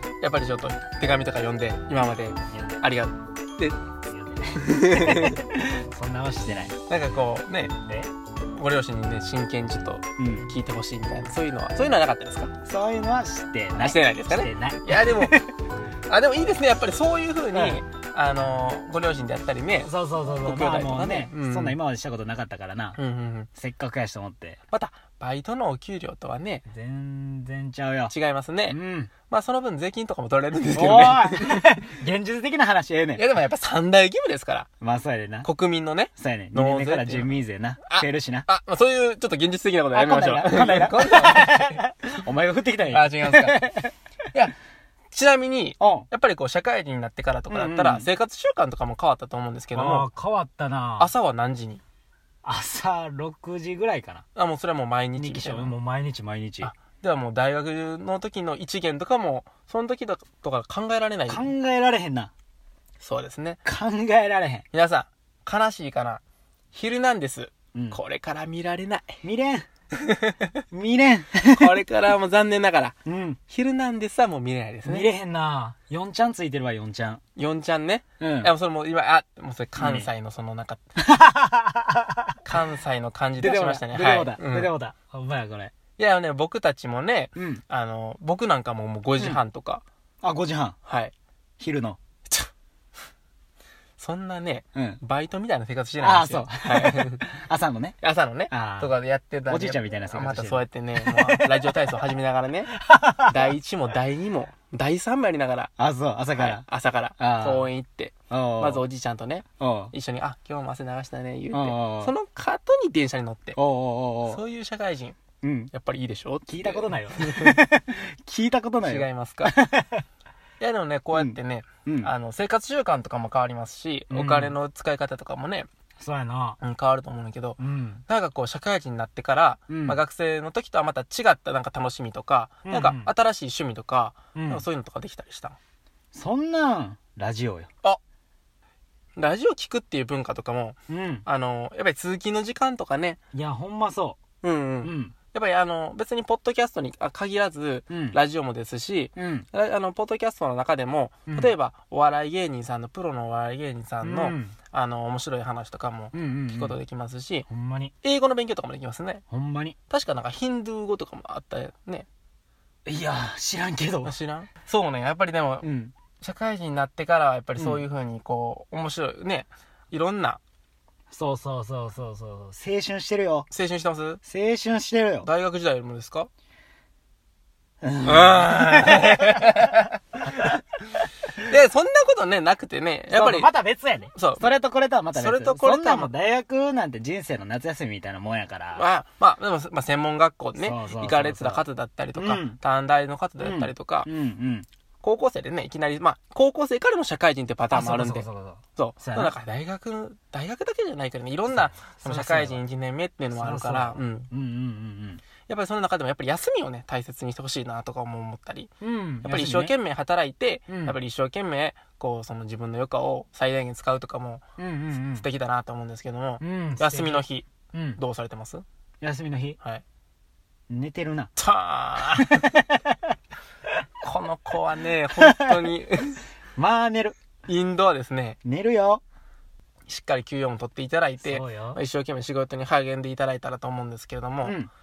やっぱりちょっと手紙とか読んで今までありがとう そんなはしてない。なんかこうねねご両親にね真剣にちょっとうん。聞いてほしいみたいなそういうのはそういうのはなかったですかそういうのはしてない。してないですかねしてない。いや でもあでもいいですねやっぱりそういうふうに、はいあのーご両親であったりねそうそうそうそう。ご兄弟とかねまあもうね、うんそんな今までしたことなかったからな。うんうんうんせっかくやしと思って。またバイトのお給料とはね全然ちゃう よ。違いますね、うん。まあその分税金とかも取られるんですけどおいね 現実的な話ええねんい。やでもやっぱ三大義務ですからまあそうやでな。国民のねそうやねん。2納年税目から住民税なあ。増えるしな。あ、まあ、そういうちょっと現実的なことはやめましょうあ今度や 今度はお前が降ってきたん あや。違いますかいやちなみにうん。やっぱりこう社会人になってからとかだったうんらうん生活習慣とかも変わったと思うんですけども、ー、変わったな朝は何時に朝6時ぐらいかな。あもうそれはもう毎日みたいなもう毎日毎日。あではもう大学の時の一元とかもその時だとか考えられない考えられへんな。そうですね考えられへん。皆さん悲しいかな「ヒルナンデスうん」これから見られない見れ ん見れん、これからはもう残念ながらうん「ヒルナンデス」はもう見れないです見ねれへんな4ちゃんついてるわ4ちゃん4ちゃんねうんいやもうそれもう今あもうそれ関西のそのなんか関西の感じ出出てしもまだしたね 出てもだはいうん出てもだほんまやこれいやね僕たちもねうんあの僕なんかももう5時半とか、あ5時半はい昼のそんなねうんバイトみたいな生活してないんですよあーはい、 朝のね朝のねあーとかでやってたおじいちゃんみたいな生生活ましてたるそうやってねもうラジオ体操始めながら ね第1も第2も第3もやりながらあそう朝かはいら、朝からあー公園行っておうまずおじいちゃんとねおう一緒に「あ今日も汗流したね」言うておうおうおうその後に電車に乗っておうおうおうおうそういう社会人うんやっぱりいいでしょ聞いたこといないよ 聞いたことないよ違い ますかいやでもねこうやってね、うんあの生活習慣とかも変わりますし、うんお金の使い方とかもね、そうやなうん、変わると思うんだけどうんなんかこう社会人になってから、うんまあ、学生の時とはまた違ったなんか楽しみとか、うんなんか新しい趣味とか,、うんなんかそういうのとかできたりしたそんなんラジオよラジオ聞くっていう文化とかもうんあのやっぱり通勤の時間とかねいやほんまそうんう、うんうんやっぱりあの、別にポッドキャストに限らず、うんラジオもですし、うん。ラあの、ポッドキャストの中でもうん、例えば、お笑い芸人さんの、プロのお笑い芸人さんの、うんあの、面白い話とかもうんうん。聞くことできますし、ほんまに。英語の勉強とかもできますね。ほんまに。確かなんかヒンドゥー語とかもあったよね。いやー、知らんけどあ。知らんそうね、やっぱりでも、うん。社会人になってからはやっぱりそういうふうにこう、面白いね、いろんな、そうそうそうそうそう。青春してるよ。青春してます青春してるよ。大学時代よりもですか うんで、そんなことね、なくてね、やっぱそうり、また別やね。そうそれとこれとはまた別。それとこれとはそんなんもう大学なんて人生の夏休みみたいなもんやから。まあ、まあ、でも、まあ、専門学校でねそうそうそうそう行かれてた方だったりとか、うん短大の方だったりとか、うんうん。高校生でね、いきなり、まあ、高校生からも社会人ってパターンもあるんで、そそううそうそうそそううやななんか大学、大学だけじゃないからね、いろんな、そそうのそう社会人1年目っていうのもあるから、。そううんそううんうんやっぱりその中でもやっぱり休みをね、大切にしてほしいなとかも思ったり、うんうん。うん。やっぱり一生懸命働いて、うんやっぱり一生懸命、こう、その自分の余暇を最大限使うとかも命。うんうんうん素。敵だなと思うんですけども、うん。休みの日、うん。どうされてます休みの日。はい。寝てるな。たー この子はね、本当に、まあ寝る。インドはですね、寝るよ。しっかり休養も取っていただいて、そうよまあ一生懸命仕事に励んでいただいたらと思うんですけれどうも、ん。